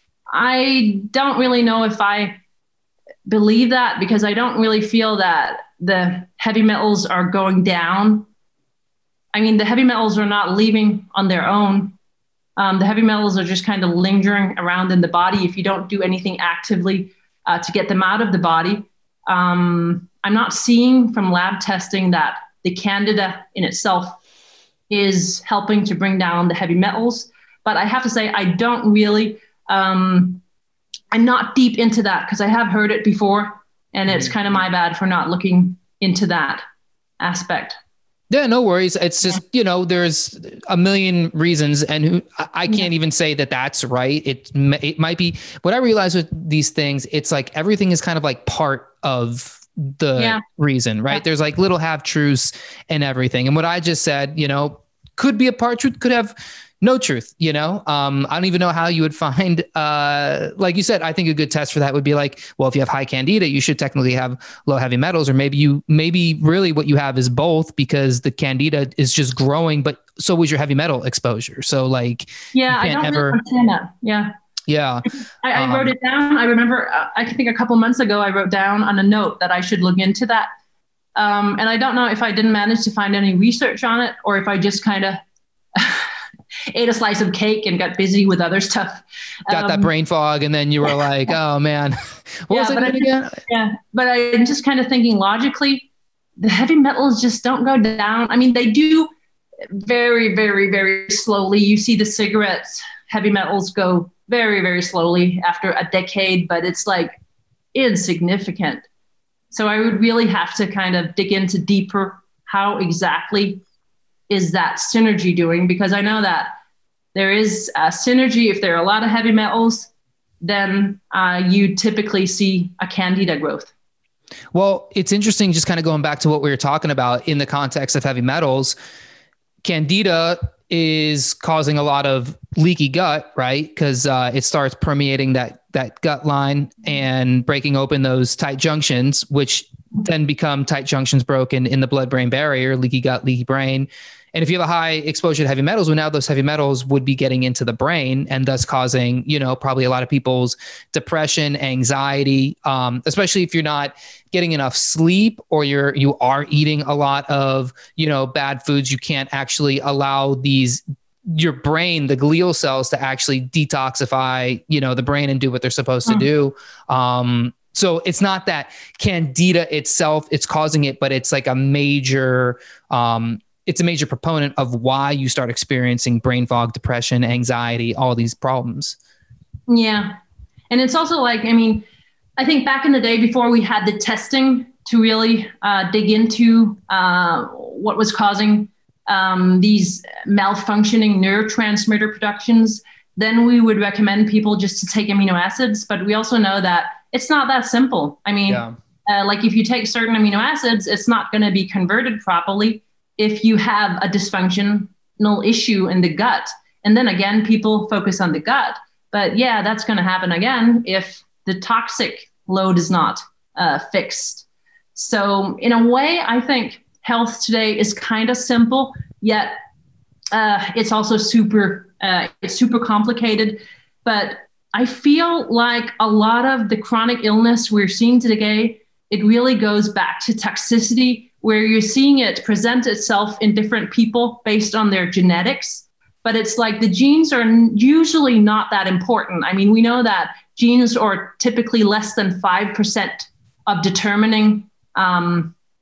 I don't really know if I believe that because I don't really feel that the heavy metals are going down I mean, the heavy metals are not leaving on their own. Um, the heavy metals are just kind of lingering around in the body if you don't do anything actively uh, to get them out of the body. Um, I'm not seeing from lab testing that the candida in itself is helping to bring down the heavy metals. But I have to say, I don't really, um, I'm not deep into that because I have heard it before. And it's mm-hmm. kind of my bad for not looking into that aspect. Yeah, no worries. It's just, you know, there's a million reasons and who I can't even say that that's right. It it might be what I realize with these things, it's like everything is kind of like part of the yeah. reason, right? Yeah. There's like little half truths and everything. And what I just said, you know, could be a part truth, could have no truth you know? Um, i don't even know how you would find uh, like you said i think a good test for that would be like well if you have high candida you should technically have low heavy metals or maybe you maybe really what you have is both because the candida is just growing but so was your heavy metal exposure. So like yeah i don't ever, understand that yeah. Yeah I, I um, wrote it down. I remember uh, i think a couple months ago i wrote down on a note that i should look into that. Um, and i don't know if i didn't manage to find any research on it or if i just kind of ate a slice of cake and got busy with other stuff. Got um, that brain fog, and then you were like, "Oh man, what yeah, was it again?" Yeah, but I'm just kind of thinking logically, the heavy metals just don't go down. I mean, they do very, very, very slowly. You see the cigarettes, heavy metals go very, very slowly after a decade, but it's like insignificant. So I would really have to kind of dig into deeper how exactly is that synergy doing? Because I know that there is a synergy. If there are a lot of heavy metals, then uh, you typically see a candida growth. Well, it's interesting just kind of going back to what we were talking about in the context of heavy metals. Candida is causing a lot of leaky gut, right? Because uh, it starts permeating that that gut line and breaking open those tight junctions, which then become tight junctions broken in the blood-brain barrier, leaky gut, leaky brain, and if you have a high exposure to heavy metals, well, now those heavy metals would be getting into the brain and thus causing, you know, probably a lot of people's depression, anxiety, um, especially if you're not getting enough sleep or you're you are eating a lot of, you know, bad foods. You can't actually allow these your brain, the glial cells, to actually detoxify, you know, the brain and do what they're supposed mm. to do. Um, so it's not that candida itself it's causing it, but it's like a major um, it's a major proponent of why you start experiencing brain fog, depression, anxiety, all these problems. Yeah. And it's also like, I mean, I think back in the day before we had the testing to really uh, dig into uh, what was causing um, these malfunctioning neurotransmitter productions, then we would recommend people just to take amino acids. But we also know that it's not that simple. I mean, yeah. uh, like if you take certain amino acids, it's not going to be converted properly if you have a dysfunctional issue in the gut. And then again, people focus on the gut. But yeah, that's going to happen again if the toxic load is not uh, fixed. So, in a way, I think health today is kind of simple, yet uh, it's also super uh, it's super complicated. But I feel like a lot of the chronic illness we're seeing today, it really goes back to toxicity, where you're seeing it present itself in different people based on their genetics. But it's like the genes are usually not that important. I mean, we know that genes are typically less than 5% of determining um,